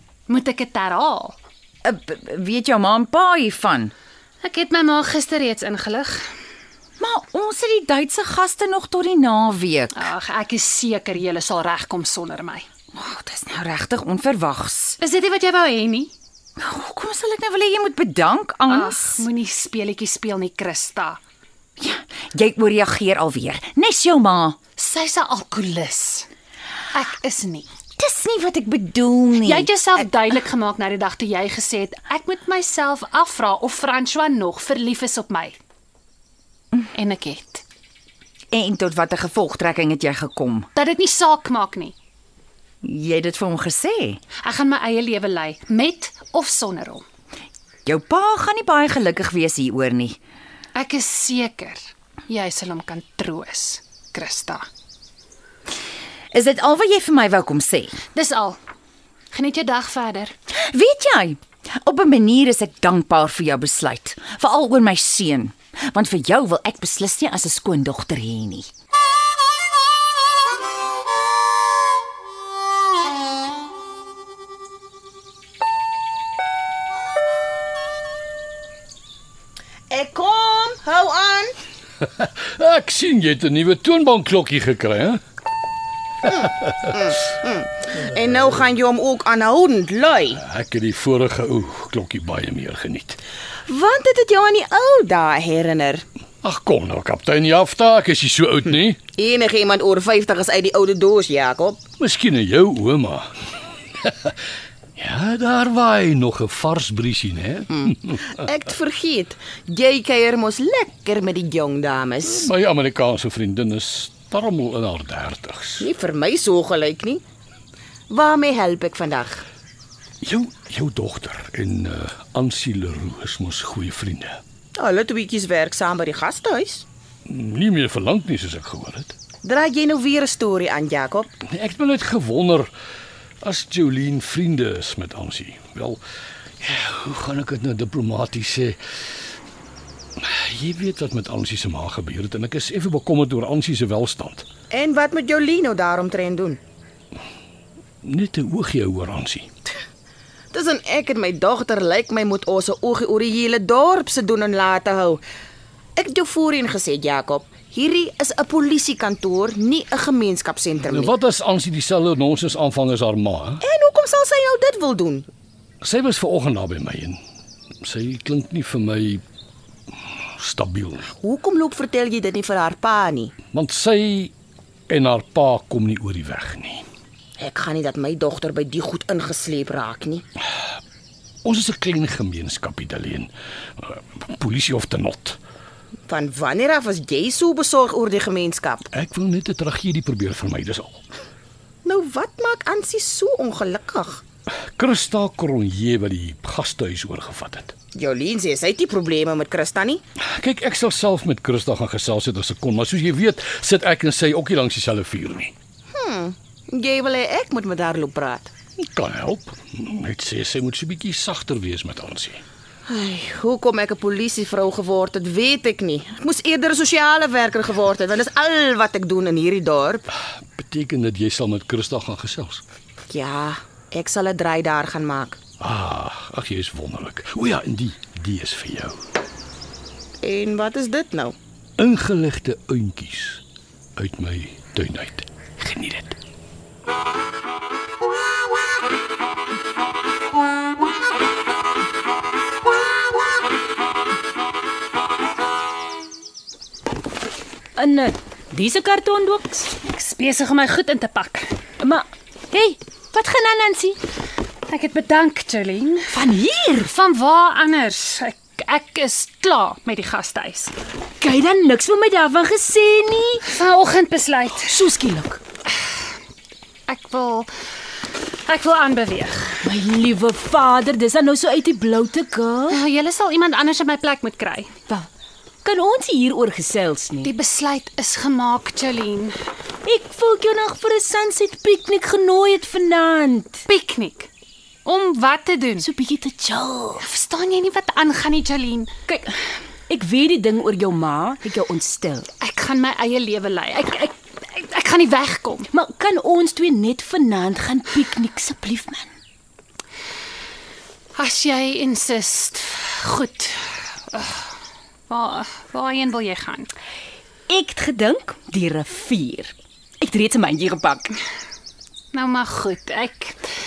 Moet ek dit herhaal? Uh, b- b- weet jou ma en pa hiervan? Ek het my ma gister reeds ingelig. Maar ons het die Duitse gaste nog tot die naweek. Ag, ek is seker julle sal regkom sonder my. Oh, dis nou regtig onverwags. Is dit nie wat jy wou hê nie? Hoekom sal ek nou wil hê jy moet bedank Ag, ans? moenie speletjies speel nie, Christa. Jy ooreageer alweer. Nes jou ma. Sy's 'n alkolikus. Ek is nie. Dis nie wat ek bedoel Nee, nie. Jy het jouself duidelik gemaak na die dag toe jy gesê het ek moet myself afvra of François nog verlief is op my. En ek het en tot watter gevolgtrekking het jy gekom? dat dit nie saak maak nie. Jy het dit vir hom gesê. Ek gaan my eie lewe lei met of sonder hom. Jou pa gaan nie baie gelukkig wees hieroor nie. Ek is seker jy sal hom kan troos, Christa. Is dit al wat jy vir my wou kom sê? Dis al. Geniet jou dag verder. Weet jy, op 'n manier is ek dankbaar vir jou besluit, veral oor my seun, want vir jou wil ek beslis nie as 'n skoondogter hê nie. Ek Eh, kom, hou aan. Ek sien jy het 'n nuwe toonbankklokkie gekry, hè? En nou gaan jy hom ook aanhoudend lui. Ek het die vorige ou klokkie baie meer geniet. Want dit het jou aan die ou dae herinner. Ag kom nou, kaptein Jafta, ek is nie so oud nie. Enige iemand oor 50 is uit die oude doos, Jakob. Miskien in jou ouma. ja, daar waai nog 'n vars briesie, hè? Ek het vergeet. Jy kuier mos lekker met die jong dames. My Amerikaanse vriendin is tarmel in haar 30's. Nie vir my so gelyk nie. Waarmee help ek vandag? Jou jou dogter en uh, Ansie Leroux is mos goeie vriende. Hulle tweeetjies werk saam by die gastehuis. Nie meer verlang nie soos ek gehoor het. Draai jy nou weer 'n storie aan, Jakob? Nee, Ek het my net gewonder as Jolien vriende is met Ansie. Wel, ja, hoe gaan ek dit nou diplomaties sê? Jy weet wat met Ansie se ma gebeur het en ek is effe bekommerd oor Ansie se welstand. En wat moet Jolino daaromtrent doen? Net 'n oogie hou oor Ansie. Tussen ek en my dogter lyk my moet ons 'n oogie oor die hele dorp se doen en late hou. Ek het jou voorheen gesê, Jakob, hierdie is 'n polisiekantoor, nie 'n gemeenskapsentrum Nou nie. wat as Ansie dieselfde nonsens aanvang as haar ma? hè? En hoekom sal sy nou dit wil doen? Sy was ver oggend daar by my en sy klink nie vir my stabiel nie, Hoekom loop vertel jy dit nie vir haar pa nie? want sy en haar pa kom nie oor die weg nie. Ek gaan nie dat my dogter by die goed ingesleep raak nie. Ons is 'n klein gemeenskapie alleen. Polisie of te not. Van wanneer af was jy so besorg oor die gemeenskap? Ek wil net 'n tragedie probeer vermy, dis al. Nou wat maak Ansie so ongelukkig? Christa Cronje wat die gastehuis oorgevat het. Jolien sê sy het nie probleme met Christa nie. Kyk, ek sal self met Christa gaan gesels het as ek kon, maar soos jy weet, sit ek en sy ook nie langs dieselfde vuur nie. Jy wil hê ek moet met haar loop praat. Dit kan help. Net sê sy moet so 'n bietjie sagter wees met ons hier. Ai, hoekom ek 'n polisievrou geword het, weet ek nie. Ek moes eerder 'n sosiale werker geword het, want dit is al wat ek doen in hierdie dorp. Beteken dit jy sal met Christa gaan gesels? Ja, ek sal 'n draai daar gaan maak. Ah, ag jy is wonderlik. O ja, en die, die is vir jou. En wat is dit nou? Ingeligte uintjies uit my tuin uit. Geniet dit. In eh, dise kartonboks. Ek is besig om my goed in te pak. Maar hey, wat gaan aan Nancy? Ek het bedank, Jolene. Van hier. Van waar anders? Ek ek is klaar met die gastehuis. Jy het dan niks vir my daarvan gesê nie. Vanoggend besluit. So skielik. Ek wil ek wil aanbeweeg. My liewe vader, dis dan nou so uit die blou te kom. Ja, Julle sal iemand anders in my plek moet kry. Wel, kan ons nie hieroor gesels nie? Die besluit is gemaak, Jolene. Ek voel ek jou nog vir 'n sunset piknik genooi het vanaand. Piknik. Om wat te doen? So bietjie te chill. Verstaan jy nie wat aangaan nie, Jolene? Kyk, ek weet die ding oor jou ma het jou ontstel. Ek gaan my eie lewe lei. Ek ek ek, ek gaan nie wegkom. Maar kan ons twee net vanaand gaan piknik asseblief man? As jy insist. Goed. Ugh, Waar waarheen wil jy gaan? Ek het gedink die rivier. Ek het reeds 'n mandjie gepak. Nou maar goed. Ek